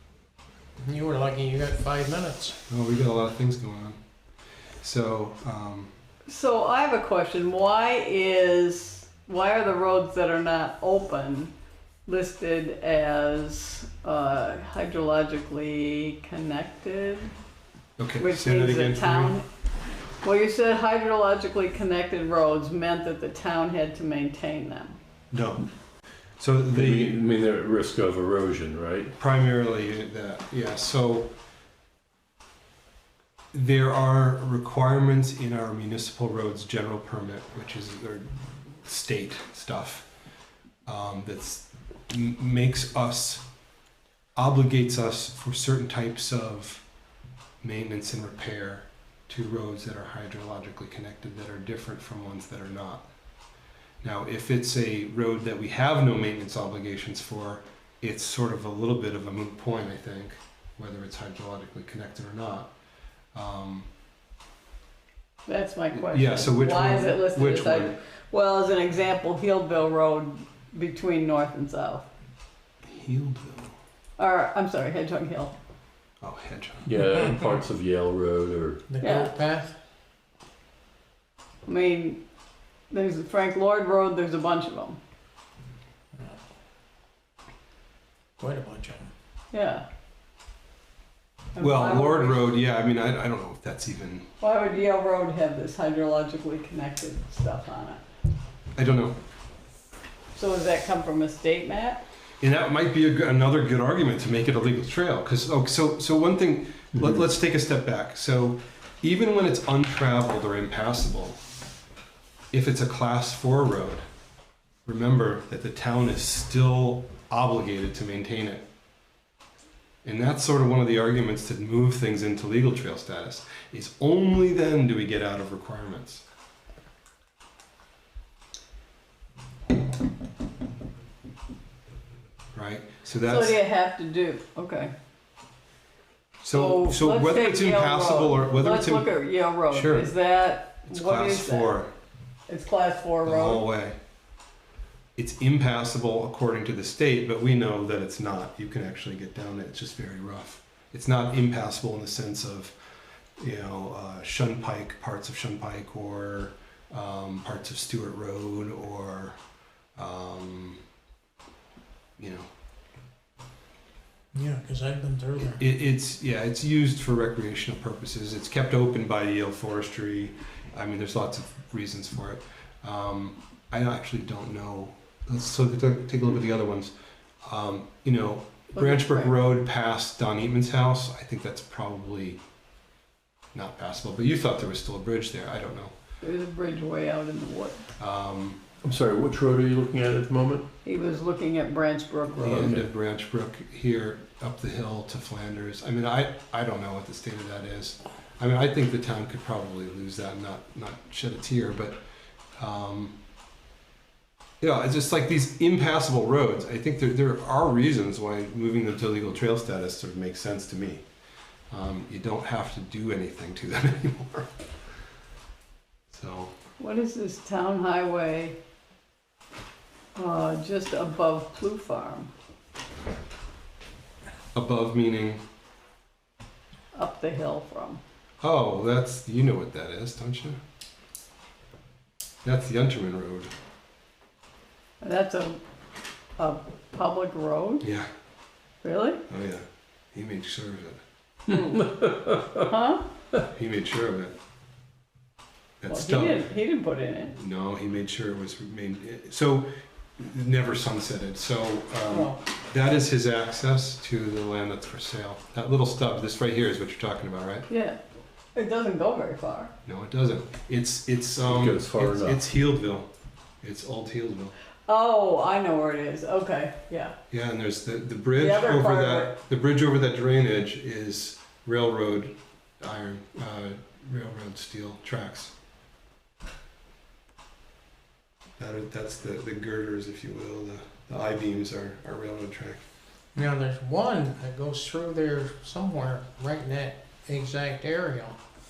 You were lucky you got five minutes. Oh, we got a lot of things going on. So, um, So I have a question. Why is why are the roads that are not open listed as uh, hydrologically connected? okay, Which say that means again the for me. town. Well, you said hydrologically connected roads meant that the town had to maintain them. No. So I mean- I the mean, they're at risk of erosion, right? primarily that yeah. So there are requirements in our municipal roads general permit, which is their state stuff. Um, that's m- makes us obligates us for certain types of maintenance and repair to roads that are hydrologically connected that are different from ones that are not. Now, if it's a road that we have no maintenance obligations for, it's sort of a little bit of a moot point, I think, whether it's hydrologically connected or not. Um, That's my question. yeah, so which Why one? is it listed which as hyd- one? Well, as an example, Healdville Road between north and south. Healdville. Or I'm sorry, Hedgehog Hill. Oh, Hedgehog. Yeah, and parts of Yale Road or The Yeah. goat path. I mean, there's the Frank Lloyd Road. There's a bunch of them. Quite a bunch of them. Yeah. And why Well, would Lord we- Road, yeah, I mean, I, I don't know if that's even, Why would Yale Road have this hydrologically connected stuff on it? I don't know. So does that come from a state map? And that might be a g another good argument to make it a legal trail, because oh, so so one thing. Let, let's take a step back. So, even when it's untraveled or impassable, if it's a class four road, remember that the town is still obligated to maintain it. And that's sort of one of the arguments to move things into legal trail status. Is only then do we get out of requirements. Right. So So that's what do you have to do? Okay. so. So, let's whether take it's Yale impassable Road. or whether let's it's in, look at Yale Road. Sure. Is that It's what class is that? four It's class four the road. whole way. It's impassable according to the state, but we know that it's not. You can actually get down it. It's just very rough. It's not impassable in the sense of, you know, uh, Shun Pike, parts of Shun Pike, or um, parts of Stewart Road, or, um, you know, Yeah, because I've been through there. It, it's yeah, it's used for recreational purposes. It's kept open by Yale Forestry. I mean, there's lots of reasons for it. Um, I actually don't know. Let's so t- take a look at the other ones. Um, you know, Look at Branchbrook Frank. Road past Don Eatman's house. I think that's probably not passable. But you thought there was still a bridge there. I don't know. There's a bridge way out in the wood. Um, I'm sorry, which road are you looking at at the moment? He was looking at Branch Brook the Road. end Okay. of Branch Brook here up the hill to Flanders. I mean, I, I don't know what the state of that is. I mean, I think the town could probably lose that and not, not shed a tear, but, um, yeah, it's just like these impassable roads. I think there, there are reasons why moving them to legal trail status sort of makes sense to me. Um, you don't have to do anything to them anymore. So, What is this town highway uh, just above Plough Farm, above meaning, up the hill from? oh, that's, you know what that is, don't you? That's the Unterman Road. That's a, a public road? Yeah. Really? Hmm. Oh yeah. He made sure of it. Huh? He made sure of it. That Well, he stuff. didn't, he didn't put in it. No, he made sure it was made. So never sunsetted. So um, Oh, that is his access to the land that's for sale. That little stub, this right here, is what you're talking about, right? yeah. It doesn't go very far. No, it doesn't. It's it's um. goes far it's, enough. it's Healdville. It's old Healdville. Oh, I know where it is. Okay, yeah. Yeah, and there's the, the bridge other over part of that, the bridge over that drainage is railroad iron, uh, railroad steel tracks. That are, that's the, the girders, if you will, the, the I-beams are, are railroad track. Now, there's one that goes through there somewhere, right in that exact area,